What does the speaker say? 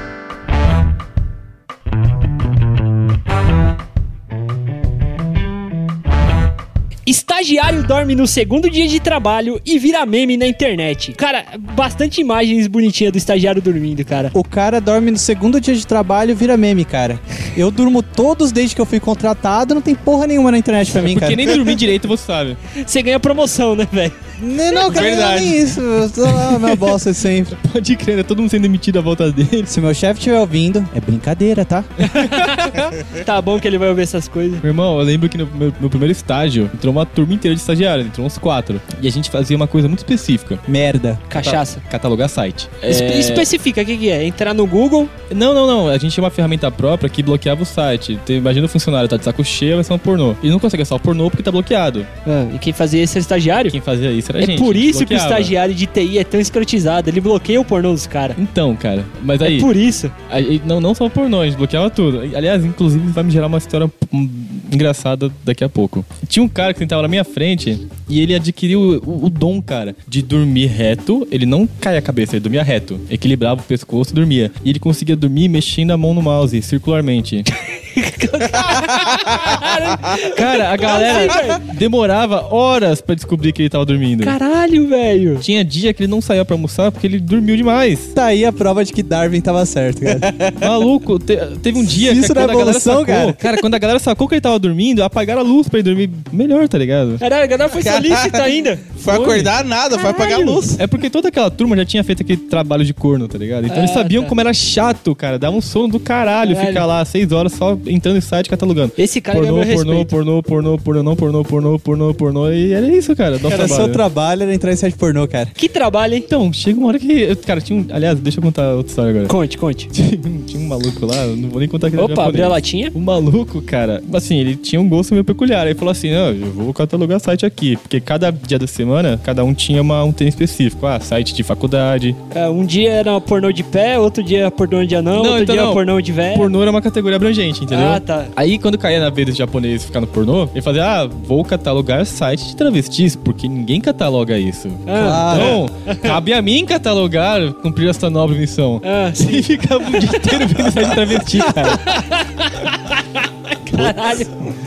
Estagiário dorme no segundo dia de trabalho e vira meme na internet. Cara, bastante imagens bonitinhas do estagiário dormindo, cara. O cara dorme no segundo dia de trabalho e vira meme, cara. Eu durmo todos desde que eu fui contratado, não tem porra nenhuma na internet pra mim, Porque cara. nem dormir direito você sabe. Você ganha promoção, né, velho? Nem... Não, cara, não é Verdade. nem isso. Eu tô lá, minha bosta de sempre. Pode crer, né? Todo mundo sendo demitido à volta dele. Se meu chefe estiver ouvindo, é brincadeira, tá? Tá bom que ele vai ouvir essas coisas. Meu irmão, eu lembro que no meu, meu primeiro estágio entrou uma turma inteira de estagiários, entrou uns quatro. E a gente fazia uma coisa muito específica: Merda. Cachaça. catalogar site. Espe- especifica, o que, que é? Entrar no Google? Não, não, não. A gente tinha uma ferramenta própria que bloqueava o site. Tem- imagina o funcionário tá de saco cheio, vai ser um pornô. Ele não consegue acessar o pornô porque tá bloqueado. É. Ah, e quem fazia isso era estagiário? Quem fazia isso era a é gente. a por gente isso que o bloqueava. estagiário de TI é tão escrotizado. Ele bloqueia o pornô dos caras. Então, cara, mas aí. É por isso. aí- não, não só o pornô, a gente bloqueava tudo. Aliás, inclusive, vai me gerar uma história hum, engraçada daqui a pouco. Tinha um cara que sentava na minha frente e ele adquiriu o, o dom, cara, de dormir reto. Ele não caia a cabeça, ele dormia reto. Equilibrava o pescoço e dormia. E ele conseguia dormir mexendo a mão no mouse, circularmente. Cara, a galera demorava horas pra descobrir que ele tava dormindo. Caralho, velho. Tinha dia que ele não saía pra almoçar porque ele dormiu demais. Tá aí a prova de que Darwin tava certo, cara. Maluco, te- teve um dia Isso que não é quando a galera evolução, sacou, cara? cara. quando a galera sacou que ele tava dormindo, apagaram a luz pra ele dormir melhor, tá ligado? Caralho, a galera foi solícita ainda. Foi acordar nada, foi apagar a luz. É porque toda aquela turma já tinha feito aquele trabalho de corno, tá ligado? Então eles Ah, sabiam tá. como era chato, cara. Dava um sono do caralho, Caralho. ficar lá seis horas só entrando em site catalogando. Esse cara Pornô, ganhou meu pornô, respeito. pornô, pornô, pornô, não, pornô, pornô, pornô, pornô. E era isso, cara. Nosso Cara, é trabalho. seu trabalho era entrar em site pornô, cara. Que trabalho, hein? Então, chega uma hora que. Cara, tinha um. Aliás, deixa eu contar outra história agora. Conte, conte. tinha um maluco lá, eu não vou nem contar que ele era Opa, abriu a é japonês. latinha. O maluco, cara, assim, ele tinha um gosto meio peculiar. Aí falou assim: não, eu vou catalogar site aqui. Porque cada dia da semana, cada um tinha uma, um tema específico. Ah, site de faculdade. É, um dia era pornô de pé, outro dia era pornô de Não, anão, outro então dia era não. pornô de velho. Pornô era uma categoria abrangente, entendeu? É. Ah, tá. Aí, quando caía na vez desse japonês ficar no pornô, ele fazia: ah, vou catalogar site de travestis, porque ninguém cataloga isso. Ah, Claro. Então, cabe a mim catalogar, cumprir essa nobre missão. ah, E ficava o dia inteiro vendo site de travesti, cara. caralho.